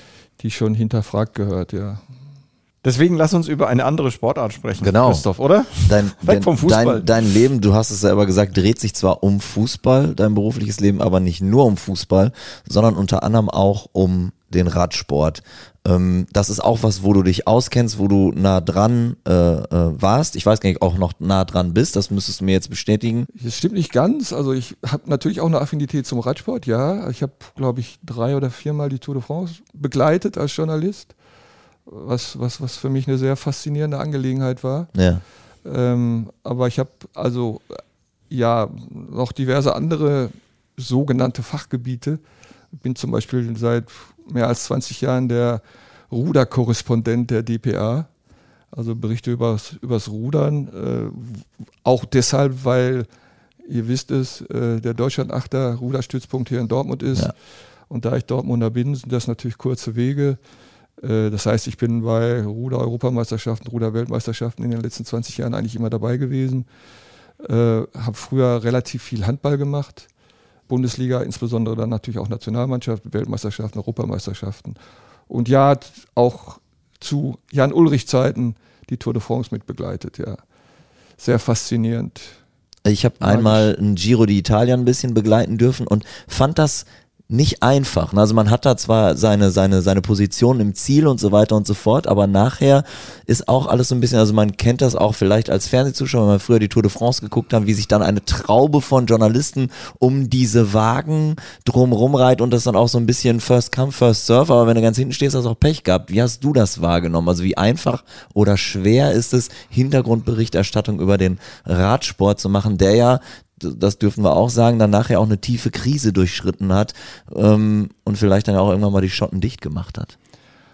die schon hinterfragt gehört, ja. Deswegen lass uns über eine andere Sportart sprechen, Genau. Christoph, oder? Dein, Weg dein, vom Fußball. Dein, dein Leben, du hast es selber gesagt, dreht sich zwar um Fußball, dein berufliches Leben aber nicht nur um Fußball, sondern unter anderem auch um den Radsport. Ähm, das ist auch was, wo du dich auskennst, wo du nah dran äh, äh, warst. Ich weiß gar nicht, auch noch nah dran bist. Das müsstest du mir jetzt bestätigen. Das stimmt nicht ganz. Also ich habe natürlich auch eine Affinität zum Radsport, ja. Ich habe, glaube ich, drei oder viermal die Tour de France begleitet als Journalist, was, was, was für mich eine sehr faszinierende Angelegenheit war. Ja. Ähm, aber ich habe also ja noch diverse andere sogenannte Fachgebiete. Bin zum Beispiel seit mehr als 20 Jahren der Ruderkorrespondent der DPA. Also berichte übers, übers Rudern. Äh, auch deshalb, weil ihr wisst es, äh, der Deutschlandachter Ruderstützpunkt hier in Dortmund ist. Ja. Und da ich Dortmunder bin, sind das natürlich kurze Wege. Äh, Das heißt, ich bin bei Ruder-Europameisterschaften, Ruder-Weltmeisterschaften in den letzten 20 Jahren eigentlich immer dabei gewesen. Äh, habe früher relativ viel Handball gemacht. Bundesliga, insbesondere dann natürlich auch Nationalmannschaften, Weltmeisterschaften, Europameisterschaften. Und ja, auch zu Jan-Ulrich-Zeiten die Tour de France mitbegleitet, ja. Sehr faszinierend. Ich habe einmal ein Giro d'Italia ein bisschen begleiten dürfen und fand das nicht einfach. Also man hat da zwar seine, seine, seine Position im Ziel und so weiter und so fort, aber nachher ist auch alles so ein bisschen, also man kennt das auch vielleicht als Fernsehzuschauer, wenn man früher die Tour de France geguckt haben, wie sich dann eine Traube von Journalisten um diese Wagen drumrum reiht und das dann auch so ein bisschen First Come, First Serve, aber wenn du ganz hinten stehst, hast du auch Pech gehabt. Wie hast du das wahrgenommen? Also wie einfach oder schwer ist es, Hintergrundberichterstattung über den Radsport zu machen, der ja das dürfen wir auch sagen, dann nachher auch eine tiefe Krise durchschritten hat ähm, und vielleicht dann auch irgendwann mal die Schotten dicht gemacht hat.